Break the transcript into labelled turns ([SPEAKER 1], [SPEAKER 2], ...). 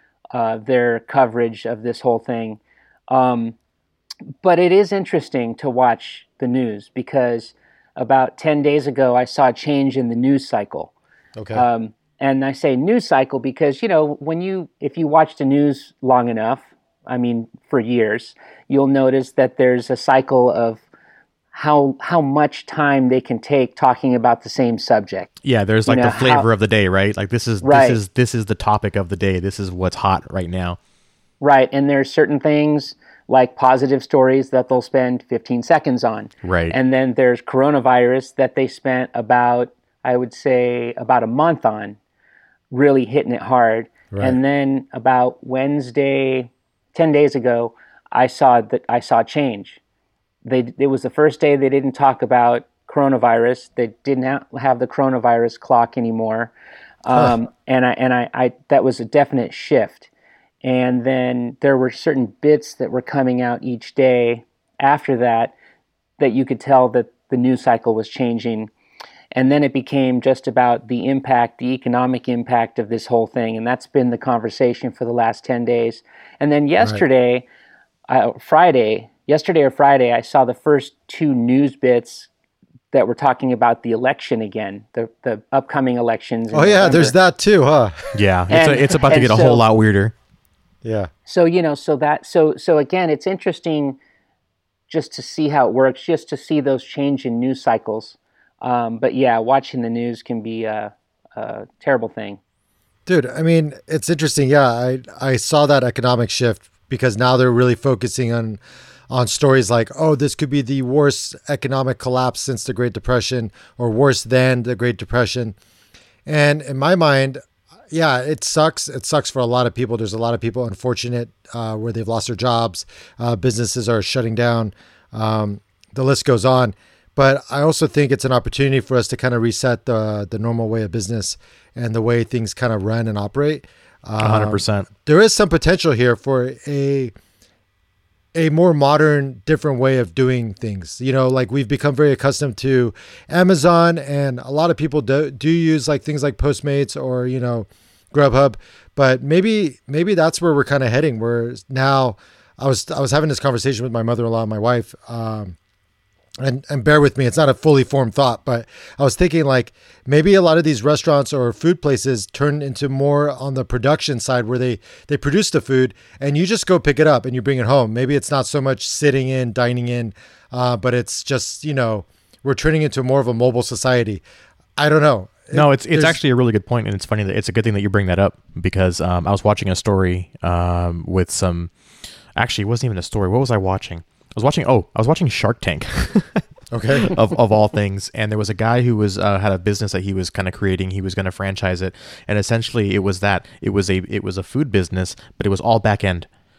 [SPEAKER 1] uh, their coverage of this whole thing. Um, but it is interesting to watch the news because about 10 days ago I saw a change in the news cycle.
[SPEAKER 2] Okay.
[SPEAKER 1] Um, and I say news cycle because you know when you if you watch the news long enough, I mean for years, you'll notice that there's a cycle of how how much time they can take talking about the same subject.
[SPEAKER 3] Yeah, there's like
[SPEAKER 1] know,
[SPEAKER 3] the flavor
[SPEAKER 1] how-
[SPEAKER 3] of the day, right? Like this is
[SPEAKER 1] Right.
[SPEAKER 3] this is this is the topic of the day. This is what's hot right now.
[SPEAKER 1] Right, and there's certain things like positive stories that they'll spend 15 seconds on.
[SPEAKER 3] Right.
[SPEAKER 1] And then there's coronavirus that they spent about, I would say, about a month on, really hitting it hard.
[SPEAKER 2] Right.
[SPEAKER 1] And then about Wednesday, 10 days ago, I saw that I saw change. They, it was the first day they didn't talk about coronavirus. They didn't ha- have the coronavirus clock anymore. Um, And I and I, I that was a definite shift. And then there were certain bits that were coming out each day after that that you could tell that the news cycle was changing. And then it became just about the impact, the economic impact of this whole thing. And that's been the conversation for the last 10 days. And then yesterday, uh, Friday, yesterday or Friday, I saw the first two news bits that we're talking about the election again, the the upcoming elections.
[SPEAKER 2] Oh yeah, there's that too, huh?
[SPEAKER 3] Yeah, it's, a, it's about to get a
[SPEAKER 1] so-
[SPEAKER 3] whole lot weirder.
[SPEAKER 2] Yeah.
[SPEAKER 1] So you know, so that so so again, it's interesting just to see how it works, just to see those change in news cycles. Um, but yeah, watching the news can be a, a terrible thing.
[SPEAKER 2] Dude, I mean, it's interesting. Yeah, I I saw that economic shift because now they're really focusing on on stories like, oh, this could be the worst economic collapse since the Great Depression or worse than the Great Depression. And in my mind, yeah, it sucks. It sucks for a lot of people. There's a lot of people unfortunate uh, where they've lost their jobs. Uh, businesses are shutting down. Um, the list goes on. But I also think it's an opportunity for us to kind of reset the the normal way of business and the way things kind of run and operate.
[SPEAKER 3] Hundred percent.
[SPEAKER 2] There is some potential here for a a more modern, different way of doing things. You know, like we've become very accustomed to Amazon, and a lot of people do, do use like things like Postmates or you know Grubhub. But maybe maybe that's where we're kind of heading. Where now, I was I was having this conversation with my mother-in-law and my wife. Um, and and bear with me, it's not a fully formed thought, but I was thinking like maybe a lot of these restaurants or food places turn into more on the production side where they they produce the food and you just go pick it up and you bring it home. Maybe it's not so much sitting in, dining in, uh, but it's just you know we're turning into more of a mobile society. I don't know.
[SPEAKER 3] No, it's it's
[SPEAKER 2] There's-
[SPEAKER 3] actually a really good point, and it's funny that it's a good thing that you bring that up because um, I was watching a story um, with some. Actually, it wasn't even a story. What was I watching? I was watching. Oh, I was watching Shark Tank.
[SPEAKER 2] okay.
[SPEAKER 3] of, of all things. And there was a guy who was uh, had a business that he was kind of creating. He was going to franchise it, and essentially it was that it was a it was a food business, but it was all back end.